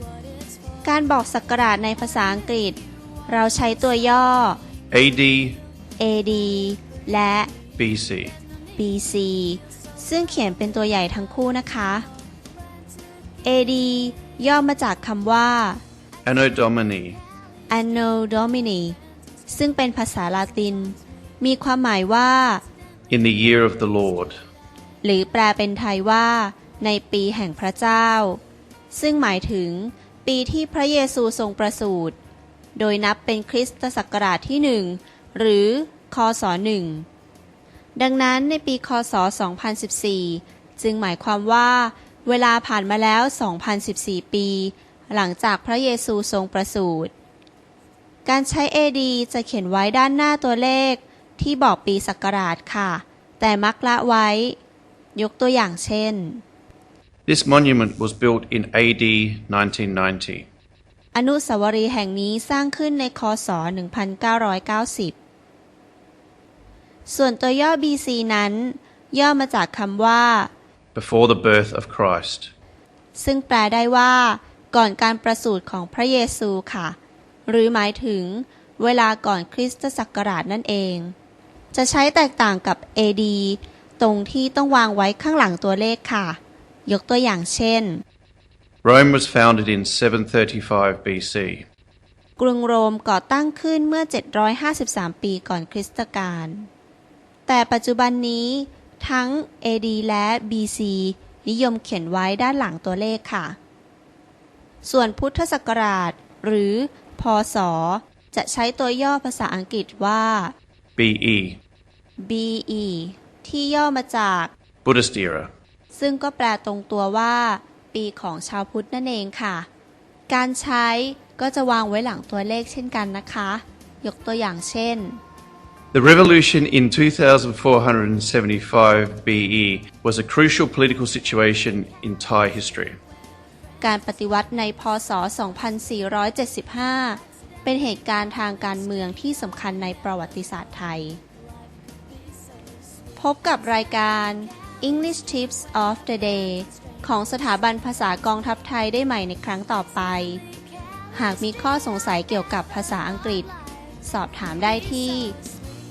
การบอกศักราชในภาษาอังกฤษ เราใช้ตัวย่อ AD AD และ BC BC ซึ่งเขียนเป็นตัวใหญ่ทั้งคู่นะคะ AD ย่อมาจากคำว่า Anno Domini Anno Domini ซึ่งเป็นภาษาลาติน มีความหมายว่า in the year of the Lord หรือแปลเป็นไทยว่า ในปีแห่งพระเจ้า ซึ่งหมายถึง ปีที่พระเยซูทรงประสูติ โดยนับเป็นคริสตศักราชที่หนึ่งหรือคศหนึ่งดังนั้นในปีคศ 2014 จึงหมายความว่า เวลาผ่านมาแล้ว 2014 ปี หลังจากพระเยซูทรงประสูติ การใช้ AD จะเขียนไว้ด้านหน้าตัวเลข ที่บอกปีศักราชค่ะ แต่มักละไว้ ยกตัวอย่างเช่น This monument was built in AD 1990. อนุสาวรีย์แห่งนี้สร้างขึ้นในคศ 1990 ส่วนตัวย่อ BC นั้น ย่อมาจากคำว่า Before the birth of Christ. ซึ่งแปลได้ว่าก่อนการประสูติของพระเยซูค่ะ หรือหมายถึงเวลาก่อนคริสตศักราชนั่นเอง จะใช้แตกต่างกับ AD ตรงที่ต้องวางไว้ข้างหลังตัวเลขค่ะ ยกตัวอย่างเช่น Rome was founded in 735 BC. กรุงโรมก่อตั้งขึ้นเมื่อ 753 ปีก่อนคริสตกาล แต่ปัจจุบันนี้ทั้ง AD และ BC นิยมเขียนไว้ด้านหลังตัวเลขค่ะ ส่วนพุทธศักราช หรือ พศ จะใช้ตัวย่อภาษาอังกฤษว่า BE BE ที่ย่อมาจาก Buddhist era. ซึ่งก็แปลตรงตัวว่า ปีของชาวพุทธนั่นเองค่ะ การใช้ก็จะวางไว้หลังตัวเลขเช่นกันนะคะ ยกตัวอย่างเช่น The revolution in 2475 BE was a crucial political situation in Thai history. การปฏิวัติในพศ 2475 เป็นเหตุการณ์ทางการเมืองที่สำคัญในประวัติศาสตร์ไทย พบกับรายการ English Tips of the Day ของสถาบันภาษากองทัพไทยได้ใหม่ในครั้งต่อไป หากมีข้อสงสัยเกี่ยวกับภาษาอังกฤษ สอบถามได้ที่